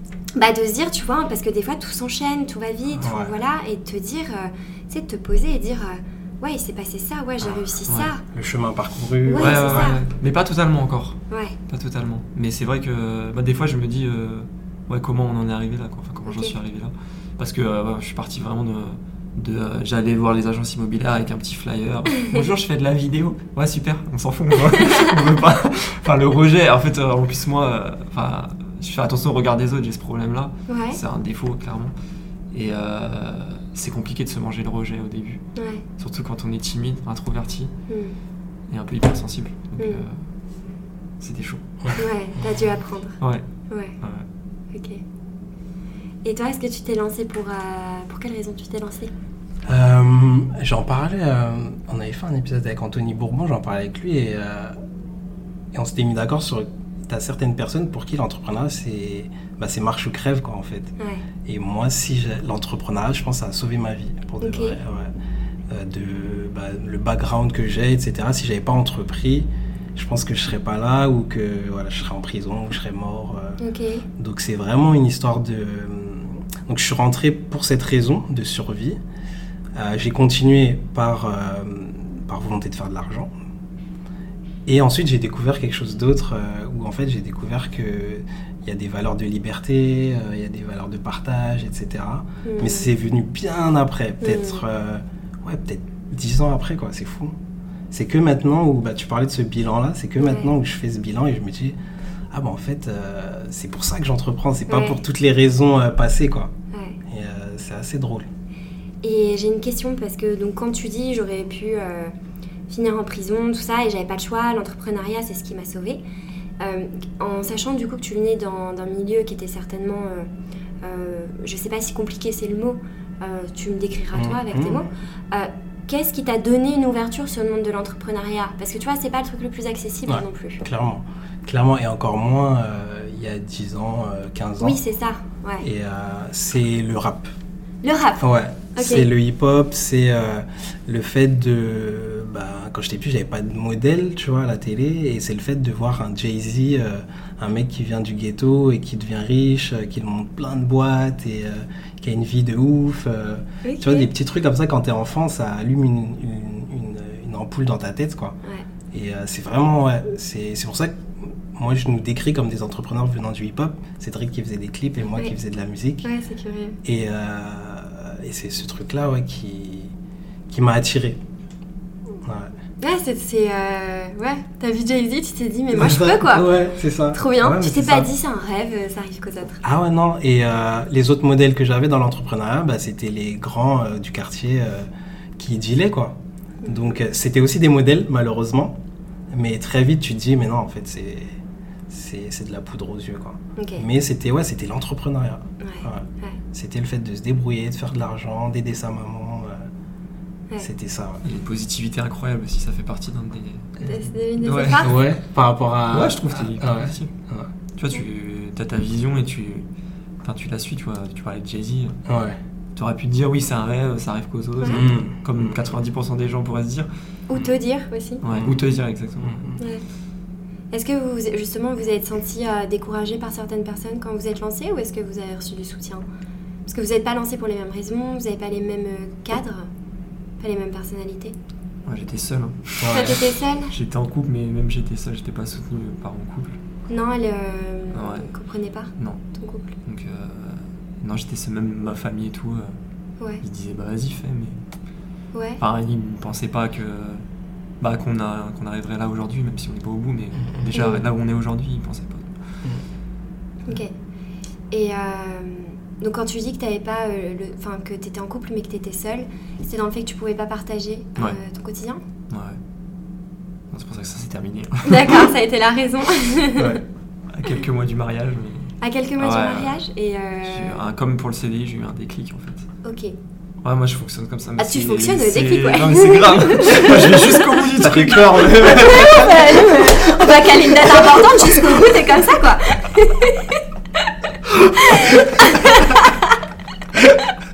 bah, de se dire, tu vois, parce que des fois tout s'enchaîne, tout va vite, ou Ouais. voilà, et de te dire, euh, tu sais, de te poser et dire, euh, ouais, il s'est passé ça, ouais, j'ai réussi Ouais. ça. Le chemin parcouru. Ouais, Ouais, c'est ouais, ça. ouais. Mais pas totalement encore. Ouais, Pas totalement. Mais c'est vrai que bah, des fois, je me dis, euh, ouais, comment on en est arrivé là, quoi. Enfin, comment j'en suis arrivé là. Parce que euh, ouais, je suis parti vraiment de. De euh, J'allais voir les agences immobilières avec un petit flyer. Bonjour, je fais de la vidéo. Ouais, super, on s'en fout. On veut, on veut pas. Enfin, le rejet, en fait, euh, en plus, moi, euh, je fais attention au regard des autres, j'ai ce problème-là. ouais, C'est un défaut, clairement. Et c'est compliqué de se manger le rejet au début. ouais. Surtout quand on est timide, introverti hmm. et un peu hypersensible. Donc, Mm. c'était chaud. Ouais, t'as dû apprendre. Ouais. Ouais, ouais. ok. Et toi, est-ce que tu t'es lancé pour. euh, pour quelle raison tu t'es lancé Euh, j'en parlais, euh, on avait fait un épisode avec Anthony Bourbon, j'en parlais avec lui et, et on s'était mis d'accord sur. T'as certaines personnes pour qui l'entrepreneuriat c'est bah, marche ou crève quoi en fait. Ouais, Et moi, si l'entrepreneuriat, je pense, ça a sauvé ma vie pour de Ok. vrai. ouais. Euh, de bah, le background que j'ai, etc. Si j'avais pas entrepris, je pense que je serais pas là ou que voilà, je serais en prison ou je serais mort. euh. Donc c'est vraiment une histoire de. Donc je suis rentré pour cette raison de survie. Euh, j'ai continué par, euh, par volonté de faire de l'argent. Et ensuite j'ai découvert quelque chose d'autre euh, où en fait j'ai découvert que il y a des valeurs de liberté, il y a des valeurs de partage, etc. Hmm. Mais c'est venu bien après, peut-être euh, ouais, peut-être dix ans après quoi. C'est fou. C'est que maintenant où bah, tu parlais de ce bilan-là, c'est que Ouais. maintenant où je fais ce bilan et je me dis ah bah en fait c'est pour ça que j'entreprends, c'est pas pour toutes les raisons passées quoi. Ouais. Et euh, c'est assez drôle. Et j'ai une question parce que donc quand tu dis j'aurais pu euh, finir en prison, tout ça, et j'avais pas le choix, l'entrepreneuriat c'est ce qui m'a sauvée. Euh, en sachant du coup que tu venais dans- d'un milieu qui était certainement, euh, euh, je sais pas si compliqué c'est le mot, tu me décriras toi avec tes mots. Euh, Qu'est-ce qui t'a donné une ouverture sur le monde de l'entrepreneuriat? Parce que tu vois, c'est pas le truc le plus accessible Ouais. non plus. Clairement. Clairement et encore moins il y a 10 ans, euh, 15 ans. Oui, c'est ça, ouais. et c'est le rap. Le rap, Ouais, c'est le hip-hop, c'est euh, le fait de... Bah, quand j'étais petit, j'avais pas de modèle, tu vois, à la télé, et c'est le fait de voir un Jay-Z, euh, un mec qui vient du ghetto et qui devient riche, euh, qui monte plein de boîtes et qui a une vie de ouf. Tu vois, des petits trucs comme ça, quand t'es enfant, ça allume une, une, une- une ampoule dans ta tête, quoi. Ouais. Et c'est vraiment, ouais, c'est pour ça que moi, je nous décris comme des entrepreneurs venant du hip-hop. Cédric qui faisait des clips et moi Ouais. qui faisais de la musique. Ouais, c'est curieux. Et, euh, et c'est ce truc-là ouais, qui, qui m'a attiré. Ouais. Ouais, c'est. euh, Ouais, t'as vu Jay-Z, tu t'es dit, mais moi je peux quoi Ouais, c'est ça. Trop bien. Ouais, tu t'es pas ça. dit c'est un rêve, euh, ça arrive qu'aux autres. Ah ouais, non. Et euh, les autres modèles que j'avais dans l'entrepreneuriat, bah, c'était les grands du quartier qui dealaient, quoi. Donc c'était aussi des modèles, malheureusement. Mais très vite, tu te dis, mais non, en fait, c'est c'est c'est de la poudre aux yeux, quoi. Mais c'était ouais, c'était l'entrepreneuriat. Ouais. Ouais. Ouais. C'était le fait de se débrouiller, de faire de l'argent, d'aider sa maman. euh, Ouais. C'était ça. Une positivité incroyable aussi, ça fait partie d'un des. C'est une de Ouais. par rapport à. Ouais, je trouve que Ah. Ouais. Tu vois, tu as ta vision et tu. Enfin, tu la suis, tu vois. Tu parlais de Jay-Z. Ouais. Tu aurais pu te dire, oui, c'est un rêve, ça arrive qu'aux autres. Ouais. Mm. Comme 90% des gens pourraient se dire. Ou te dire aussi. Ouais, ou te dire exactement. Mm. Ouais. Est-ce que vous, justement, vous êtes senti euh, découragé par certaines personnes quand vous êtes lancé ou est-ce que vous avez reçu du soutien? Parce que vous n'êtes pas lancé pour les mêmes raisons, vous n'avez pas les mêmes euh, cadres, pas les mêmes personnalités. Ouais, j'étais seul. hein. Ouais. t'étais seule J'étais en couple, mais même j'étais seul, j'étais pas soutenu par mon couple. Non, elle euh, ouais. comprenait pas? Non. ton couple. Donc, euh, non, j'étais seul, même ma famille et tout. Ouais, ils disaient, bah vas-y, fais, mais. ouais. Enfin, ils ne pensaient pas que. Bah, qu'on qu'on arriverait là aujourd'hui, même si on n'est pas au bout, mais déjà Mhm. là où on est aujourd'hui, ils pensaient pas. Ok. Et euh, donc quand tu dis que t'avais pas, euh, le, que t'étais en couple mais que t'étais seule, c'était dans le fait que tu pouvais pas partager euh, Ouais. ton quotidien? Ouais. C'est pour ça que ça s'est terminé. D'accord, ça a été la raison. ouais. À quelques mois du mariage, mais. à quelques mois du mariage et. euh, comme pour le CDI, j'ai eu un déclic en fait. Ok. Ouais, moi je fonctionne comme ça. mais Ah, tu fonctionnes au déclic, ouais. Non, mais c'est grave. moi je vais jusqu'au bout du fait truc. peur, mais- On va caler une date importante jusqu'au bout, c'est comme ça quoi.